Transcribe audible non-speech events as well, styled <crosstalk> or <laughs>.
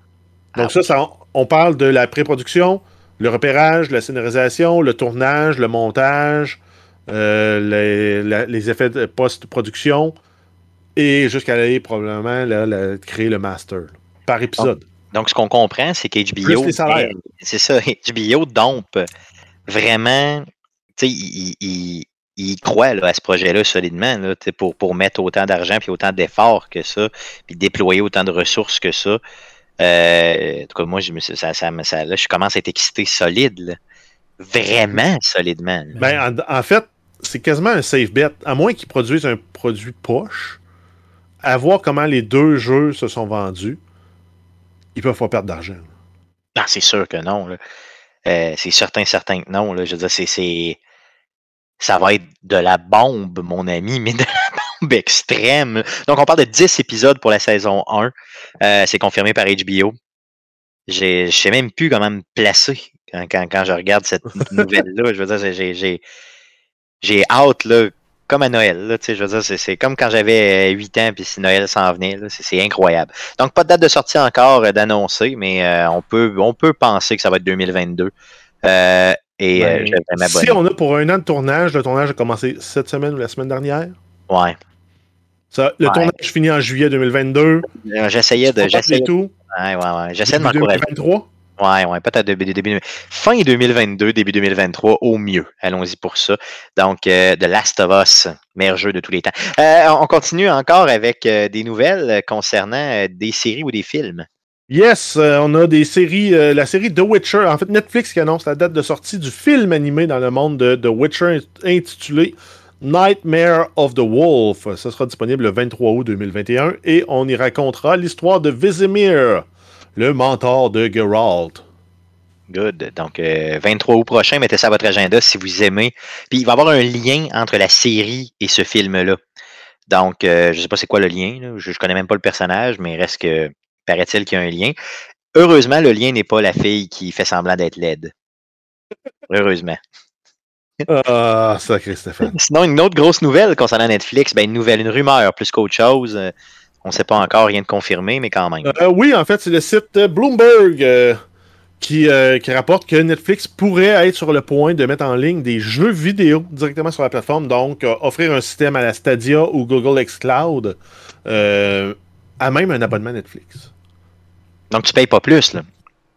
Donc ça, ça, on parle de la pré-production, le repérage, la scénarisation, le tournage, le montage, euh, les, la- les effets de post-production et jusqu'à aller probablement là, créer le master là, par épisode. Donc, ce qu'on comprend, c'est qu'HBO. C'est ça, <laughs> HBO dompe vraiment. Tu sais, il, il, il croit là, à ce projet-là solidement là, pour mettre autant d'argent puis autant d'efforts que ça, puis déployer autant de ressources que ça. Euh, en tout cas, moi, je me, suis- ça, ça, là, je commence à être excité solide. là. Vraiment solidement. là. Ben, en, en fait, c'est quasiment un safe bet. À moins qu'ils produisent un produit poche, à voir comment les deux jeux se sont vendus, ils peuvent pas perdre d'argent. Non, c'est sûr que non. là. Euh, c'est certain, certain que non. Là. Je veux dire, c'est, c'est- ça va être de la bombe, mon ami, <laughs> mais de extrême. Donc, on parle de 10 épisodes pour la saison 1. Euh, c'est confirmé par HBO. Je sais même plus comment me placer quand, quand, quand je regarde cette <laughs> nouvelle-là. Je veux dire, j'ai, j'ai, j'ai hâte, là, comme à Noël. Là, tu sais, je veux dire, c'est, c'est comme quand j'avais euh, 8 ans puis si Noël s'en venait. C'est, incroyable. Donc, pas de date de sortie encore euh, d'annoncer, mais euh, on, peut, on peut penser que ça va être 2022. Euh, et euh, Ben, je vais m'abonner. si on a pour un an de tournage, le tournage a commencé cette semaine ou la semaine dernière. Ouais. Ça, le Ouais. tournage finit en juillet 2022. Euh, J'essayais de. J'essayais, tout. ouais, ouais, ouais. J'essaie de m'encourager. 2023. Ouais, ouais, peut-être début, début, fin 2022, début 2023, au mieux. Allons-y pour ça. Donc, euh, The Last of Us, meilleur jeu de tous les temps. Euh, on continue encore avec euh, des nouvelles concernant des séries ou des films. Yes, on a des séries, la série The Witcher, en fait Netflix qui annonce la date de sortie du film animé dans le monde de The Witcher intitulé Nightmare of the Wolf. Ça sera disponible le 23 août 2021 et on y racontera l'histoire de Vizimir, le mentor de Geralt. Good. Donc, euh, 23 août prochain, mettez ça à votre agenda si vous aimez. Puis, il va y avoir un lien entre la série et ce film-là. Donc, euh, je sais pas c'est quoi le lien. Je, je connais même pas le personnage, mais il reste que, paraît-il qu'il y a un lien. Heureusement, le lien n'est pas la fille qui fait semblant d'être laide. Heureusement. <laughs> Ah, sacré Stéphane. Sinon, une autre grosse nouvelle concernant Netflix, ben une nouvelle, une rumeur plus qu'autre chose. Euh, On ne sait pas encore, rien de confirmé, mais quand même. Euh, oui, en fait, c'est le site Bloomberg euh, qui, euh, qui rapporte que Netflix pourrait être sur le point de mettre en ligne des jeux vidéo directement sur la plateforme, donc offrir un système à la Stadia ou Google X Cloud à même un abonnement Netflix. Donc, tu payes pas plus. là.